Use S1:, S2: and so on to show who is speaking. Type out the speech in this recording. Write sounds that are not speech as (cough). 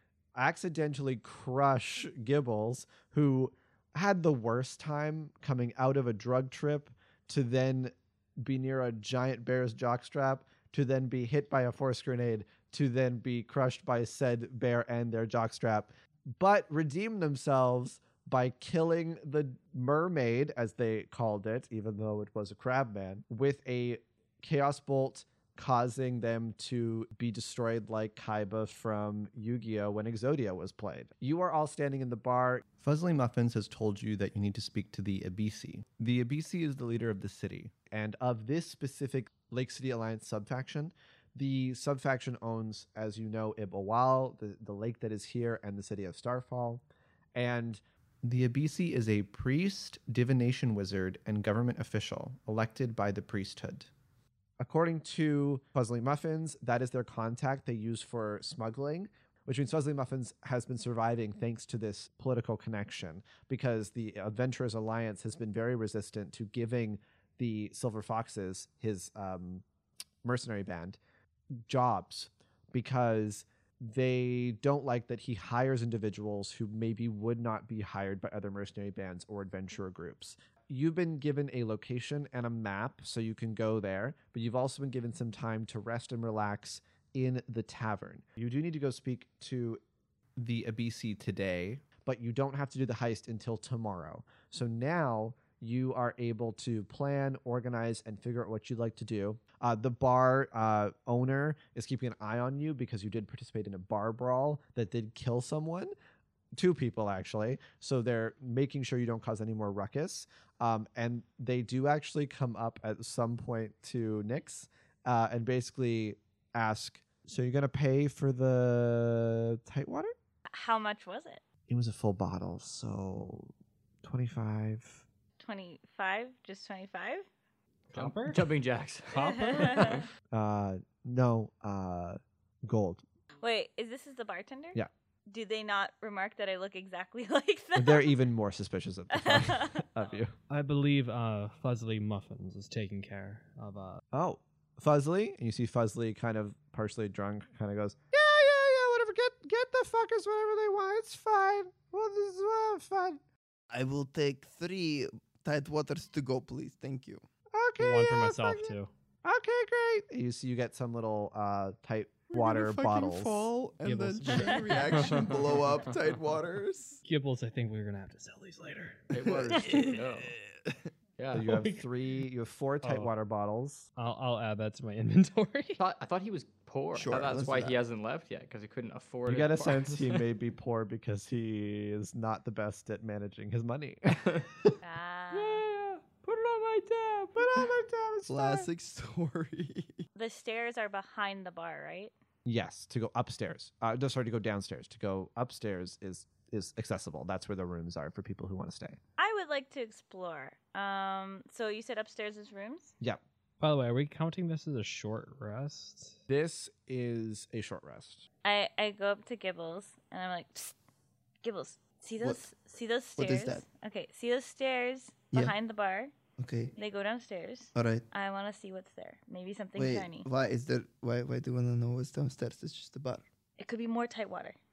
S1: accidentally crush Gibbles, who had the worst time coming out of a drug trip to then be near a giant bear's jockstrap to then be hit by a force grenade to then be crushed by said bear and their jockstrap but redeemed themselves by killing the mermaid as they called it even though it was a crabman with a chaos bolt causing them to be destroyed like Kaiba from Yu-Gi-Oh when Exodia was played. You are all standing in the bar. Fuzzly Muffins has told you that you need to speak to the Ibisi. The Ibisi is the leader of the city, and of this specific Lake City Alliance subfaction, the subfaction owns, as you know, Ibawal, the, the lake that is here, and the city of Starfall. And the Ibisi is a priest, divination wizard, and government official elected by the priesthood. According to Fuzzly Muffins, that is their contact they use for smuggling, which means Fuzzly Muffins has been surviving thanks to this political connection because the Adventurers Alliance has been very resistant to giving the Silver Foxes, his um, mercenary band, jobs because they don't like that he hires individuals who maybe would not be hired by other mercenary bands or adventurer groups. You've been given a location and a map so you can go there, but you've also been given some time to rest and relax in the tavern. You do need to go speak to,
S2: The ABC today.
S1: but you don't have to do the heist until tomorrow. So now you are able to plan, organize, and figure out what you'd like to do. Uh, the bar uh, owner is keeping an eye on you because you did participate in a bar brawl that did kill someone, two people actually. So they're making sure you don't cause any more ruckus. Um, and they do actually come up at some point to Nick's uh, and basically ask, "So you're gonna pay for the tight water?"
S3: How much was it?
S1: It was a full bottle, so twenty-five.
S3: 25? Just 25?
S4: Jump-
S5: Copper?
S4: Jumping jacks.
S3: (laughs) Copper?
S1: Uh, no, uh, gold.
S3: Wait, is this is the bartender?
S1: Yeah.
S3: Do they not remark that I look exactly (laughs) like them?
S1: They're
S6: e
S1: even more suspicious of, the fact of you.
S5: I believe uh, Fuzzly Muffins is taking care of. Uh,
S1: Oh, Fuzzly, and you see Fuzzly kind of partially drunk, kind of goes, yeah, yeah, yeah, whatever. Get get the fuckers whatever they want. It's fine. Well, this is uh, fun.
S6: I will take three tight waters to go, please. Thank you.
S1: Okay,
S5: one for
S1: yeah,
S5: myself
S1: fuck it.
S5: too.
S1: Okay, great. You see, you get some little uh tight water bottles.
S6: fall and
S5: Give us
S6: then
S5: a
S6: (laughs) chain
S4: drink.
S6: reaction blow up tight waters.
S5: Gibbles, I think we're gonna have to sell these later.
S4: It
S6: (laughs)
S4: was. Yeah.
S1: So
S4: Yeah.
S1: you
S5: (laughs)
S1: have three. You have four tight
S5: Oh.
S1: water bottles.
S5: I'll, I'll add that to my (laughs)
S4: (laughs)
S5: inventory.
S4: thought, I thought he was poor. I
S6: Sure,
S4: thought
S6: let's
S4: that's
S6: do
S4: why
S6: that.
S4: he hasn't left yet because he couldn't afford.
S1: You
S4: his (laughs)
S1: get a
S4: bar.
S1: sense (laughs) he may be poor because he is not the best at managing his (laughs) money.
S3: Ah.
S4: put it on my tab.
S1: But I'm a damn star.
S6: Classic story.
S3: the stairs are behind the bar, right?
S1: Yes, to go upstairs. Uh, no, sorry, to go downstairs. To go upstairs is is accessible. That's where the rooms are for people who want to stay.
S3: I would like to explore. Um, so you said upstairs is rooms?
S5: By the way, are we counting this as a short rest?
S4: (laughs)
S1: This is a short rest.
S3: I, I go up to Gibbles and I'm like, Psst, Gibbles, see those
S6: What?
S3: see those
S6: What
S3: stairs?
S6: is
S3: Okay, see those stairs
S6: Yeah.
S3: behind the bar?
S6: Okay.
S3: They go downstairs.
S6: All right.
S3: I want to see what's there. Maybe something
S6: Wait.
S3: shiny.
S6: Why is there? Why? Why do you want to know what's downstairs? It's just a bar.
S3: It could be more tight water.